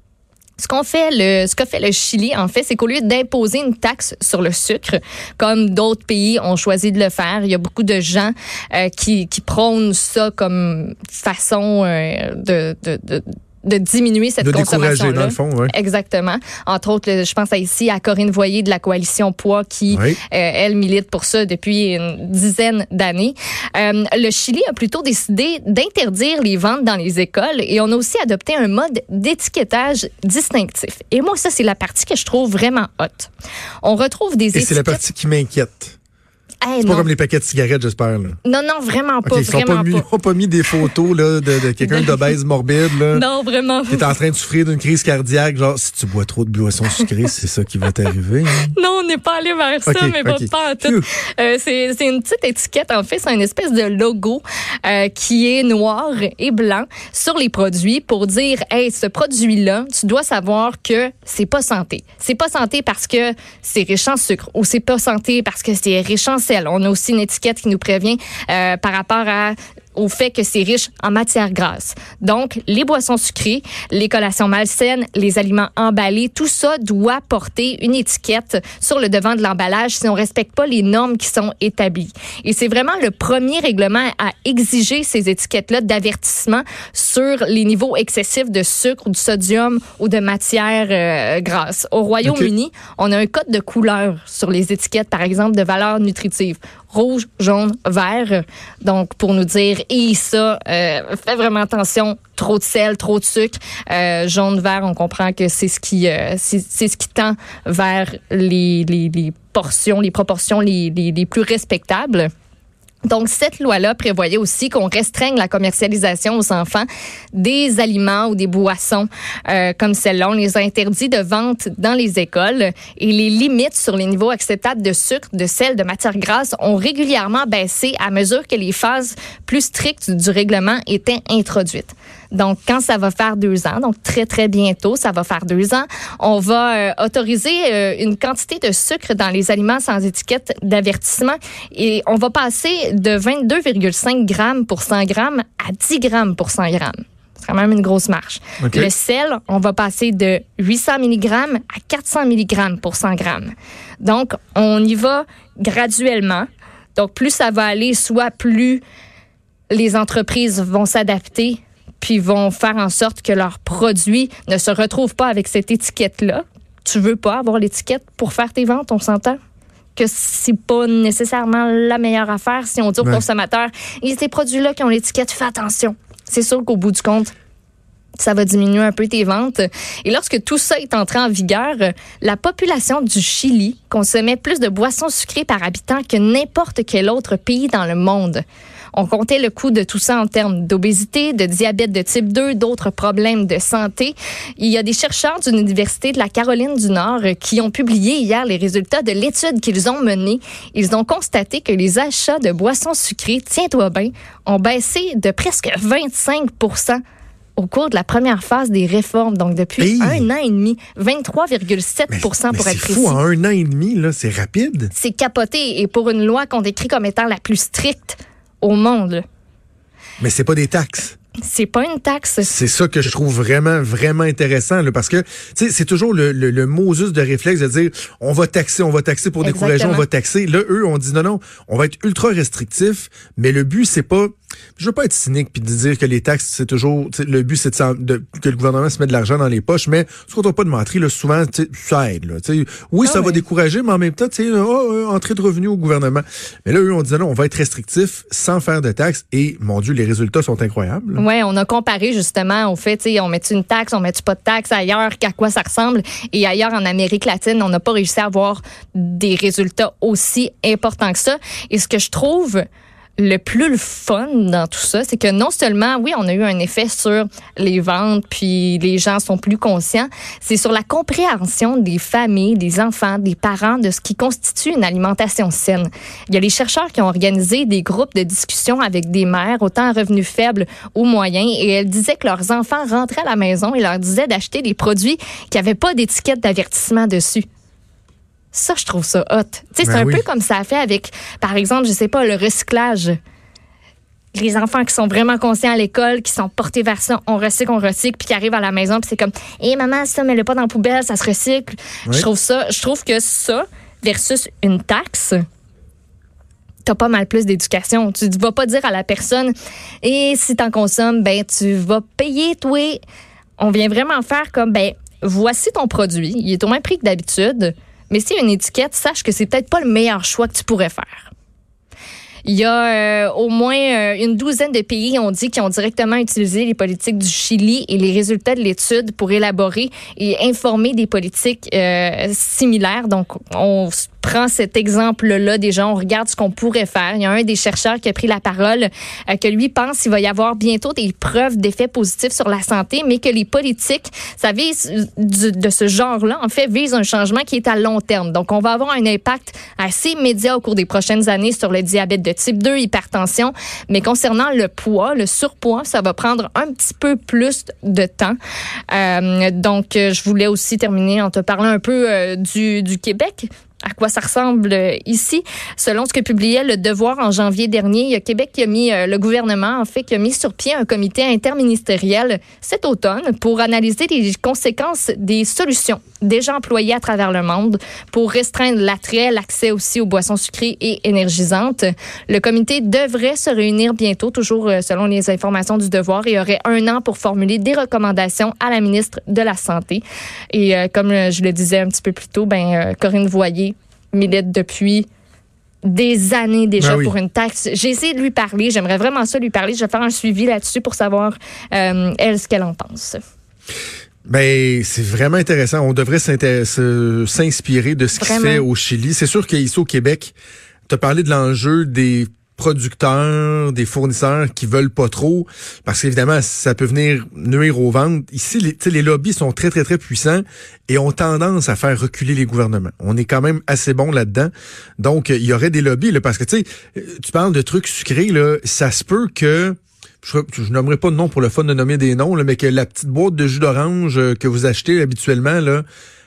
Ce qu'on fait, le, qu'a fait le Chili, en fait, c'est qu'au lieu d'imposer une taxe sur le sucre, comme d'autres pays ont choisi de le faire, il y a beaucoup de gens euh, qui, prônent ça comme façon euh, de, de, de diminuer cette De décourager, consommation-là. dans le fond, ouais. Exactement. Entre autres, je pense à ici à Corinne Voyer de la coalition Poids qui, Oui. euh, elle, milite pour ça depuis une dizaine d'années. Euh, le Chili a plutôt décidé d'interdire les ventes dans les écoles et on a aussi adopté un mode d'étiquetage distinctif. Et moi, ça, c'est la partie que je trouve vraiment hot. On retrouve des Et c'est la étiquettes... partie qui m'inquiète. Hey, C'est pas comme les paquets de cigarettes, j'espère. là. non, non, vraiment pas, ils vraiment pas mis, pas. pas des photos là, de, de quelqu'un d'obèse morbide là, Non, vraiment qui est en train de souffrir d'une crise cardiaque. Genre, si tu bois trop de boissons sucrées, c'est ça qui va t'arriver. hein. Non, on n'est pas allé vers ça, mais pas, ok. pas en tout. Euh, c'est c'est une petite étiquette, en fait, c'est une espèce de logo euh, qui est noir et blanc sur les produits pour dire, hey, ce produit-là, tu dois savoir que c'est pas santé. C'est pas santé parce que c'est riche en sucre ou c'est pas santé parce que c'est riche en On a aussi une étiquette qui nous prévient euh, par rapport à au fait que c'est riche en matières grasses. Donc, les boissons sucrées, les collations malsaines, les aliments emballés, tout ça doit porter une étiquette sur le devant de l'emballage si on respecte pas les normes qui sont établies. Et c'est vraiment le premier règlement à exiger ces étiquettes-là d'avertissement sur les niveaux excessifs de sucre ou de sodium ou de matières euh, grasses. Au Royaume-Uni, on a un code de couleur sur les étiquettes, par exemple, de valeur nutritive. Rouge, jaune, vert. Donc, pour nous dire, et ça, euh, fais vraiment attention, trop de sel, trop de sucre. Euh, jaune, vert, on comprend que c'est ce qui, euh, c'est ce qui tend vers les, les, portions, les proportions les, les plus respectables. Donc, cette loi-là prévoyait aussi qu'on restreigne la commercialisation aux enfants des aliments ou des boissons euh, comme celle-là. On les a interdits de vente dans les écoles et les limites sur les niveaux acceptables de sucre, de sel, de matières grasses ont régulièrement baissé à mesure que les phases plus strictes du règlement étaient introduites. Donc, quand ça va faire deux ans, donc très, très bientôt, ça va faire deux ans, on va euh, autoriser euh, une quantité de sucre dans les aliments sans étiquette d'avertissement et on va passer de 22,5 grammes pour 100 grammes à 10 grammes pour 100 grammes. C'est quand même une grosse marche. Le sel, on va passer de 800 mg à 400 mg pour 100 grammes. Donc, on y va graduellement. Donc, plus ça va aller, soit plus les entreprises vont s'adapter puis vont faire en sorte que leurs produits ne se retrouvent pas avec cette étiquette-là. Tu veux pas avoir l'étiquette pour faire tes ventes, on s'entend? que c'est pas nécessairement la meilleure affaire si on dit aux Ouais. consommateurs, il y a ces produits-là qui ont l'étiquette, fais attention. C'est sûr qu'au bout du compte, ça va diminuer un peu tes ventes. Et lorsque tout ça est entré en vigueur, la population du Chili consommait plus de boissons sucrées par habitant que n'importe quel autre pays dans le monde. On comptait le coût de tout ça en termes d'obésité, de diabète de type 2, d'autres problèmes de santé. Il y a des chercheurs d'une université de la Caroline du Nord qui ont publié hier les résultats de l'étude qu'ils ont menée. Ils ont constaté que les achats de boissons sucrées, tiens-toi bien, ont baissé de presque 25 au cours de la première phase des réformes, donc depuis un an et demi, 23,7% pour être précis. C'est fou, en un an et demi, là, c'est rapide. C'est capoté. Et pour une loi qu'on décrit comme étant la plus stricte au monde. Mais c'est pas des taxes. C'est pas une taxe. C'est ça que je trouve vraiment, vraiment intéressant, là, parce que c'est toujours le, le, juste de réflexe de dire on va taxer, on va taxer pour décourager, on va taxer. Là, eux, on dit non, non, on va être ultra restrictif, mais le but, c'est pas je veux pas être cynique puis de dire que les taxes c'est toujours le but c'est de, que le gouvernement se mette de l'argent dans les poches mais ce qu'on pas de mentir là souvent ça aide là oui ah ça va décourager mais en même temps oh, euh, entrée de revenus au gouvernement. Mais là eux on disait non on va être restrictif sans faire de taxes et mon dieu les résultats sont incroyables. Ouais on a comparé justement au fait on met une taxe on met pas de taxe ailleurs qu'à quoi ça ressemble? Et ailleurs en Amérique latine on n'a pas réussi à avoir des résultats aussi importants que ça. Et ce que je trouve le plus le fun dans tout ça, c'est que non seulement, oui, on a eu un effet sur les ventes, puis les gens sont plus conscients, c'est sur la compréhension des familles, des enfants, des parents de ce qui constitue une alimentation saine. Il y a les chercheurs qui ont organisé des groupes de discussion avec des mères, autant à revenus faibles ou moyens, et elles disaient que leurs enfants rentraient à la maison et leur disaient d'acheter des produits qui n'avaient pas d'étiquette d'avertissement dessus. Ça, je trouve ça hot. c'est ben un peu comme ça a fait avec, par exemple, je sais pas, le recyclage. Les enfants qui sont vraiment conscients à l'école, qui sont portés vers ça, on recycle, on recycle, puis qui arrivent à la maison, puis c'est comme, hé maman, ça, mets-le pas dans la poubelle, ça se recycle. Je trouve ça, je trouve que ça, versus une taxe, t'as pas mal plus d'éducation. Tu vas pas dire à la personne, et si t'en consommes, ben, tu vas payer, toi. On vient vraiment faire comme, ben, voici ton produit, il est au même prix que d'habitude mais a une étiquette, sache que c'est peut-être pas le meilleur choix que tu pourrais faire. Il y a euh, au moins euh, une douzaine de pays, on dit, qui ont directement utilisé les politiques du Chili et les résultats de l'étude pour élaborer et informer des politiques euh, similaires. Donc, on prend cet exemple-là gens, on regarde ce qu'on pourrait faire. Il y a un des chercheurs qui a pris la parole, euh, que lui pense qu'il va y avoir bientôt des preuves d'effets positifs sur la santé, mais que les politiques, ça vise de ce genre-là, en fait, vise un changement qui est à long terme. Donc, on va avoir un impact assez immédiat au cours des prochaines années sur le diabète de type 2, hypertension, mais concernant le poids, le surpoids, ça va prendre un petit peu plus de temps. Euh, donc, je voulais aussi terminer en te parlant un peu euh, du, du Québec à quoi ça ressemble euh, ici? Selon ce que publiait Le Devoir en janvier dernier, Québec qui a mis, euh, le gouvernement en fait, qui a mis sur pied un comité interministériel cet automne pour analyser les conséquences des solutions déjà employées à travers le monde pour restreindre l'attrait, l'accès aussi aux boissons sucrées et énergisantes. Le comité devrait se réunir bientôt, toujours euh, selon les informations du Devoir, et aurait un an pour formuler des recommandations à la ministre de la Santé. Et comme je le disais un petit peu plus tôt, ben Corinne Voyer milite depuis des années déjà ben pour une taxe. J'ai essayé de lui parler. J'aimerais vraiment ça lui parler. Je vais faire un suivi là-dessus pour savoir, euh, elle, ce qu'elle en pense. Ben, c'est vraiment intéressant. On devrait s'inspirer de ce qui se fait au Chili. C'est sûr qu'ici au Québec, tu as parlé de l'enjeu des producteurs, des fournisseurs qui veulent pas trop, parce qu'évidemment, ça peut venir nuire aux ventes. Ici, les, les lobbies sont très, très, très puissants et ont tendance à faire reculer les gouvernements. On est quand même assez bon là-dedans. Donc, il y aurait des lobbies, là, parce que, tu sais, tu parles de trucs sucrés, là, ça se peut que je, je nommerai pas de nom pour le fun de nommer des noms, là, mais que la petite boîte de jus d'orange euh, que vous achetez habituellement, là,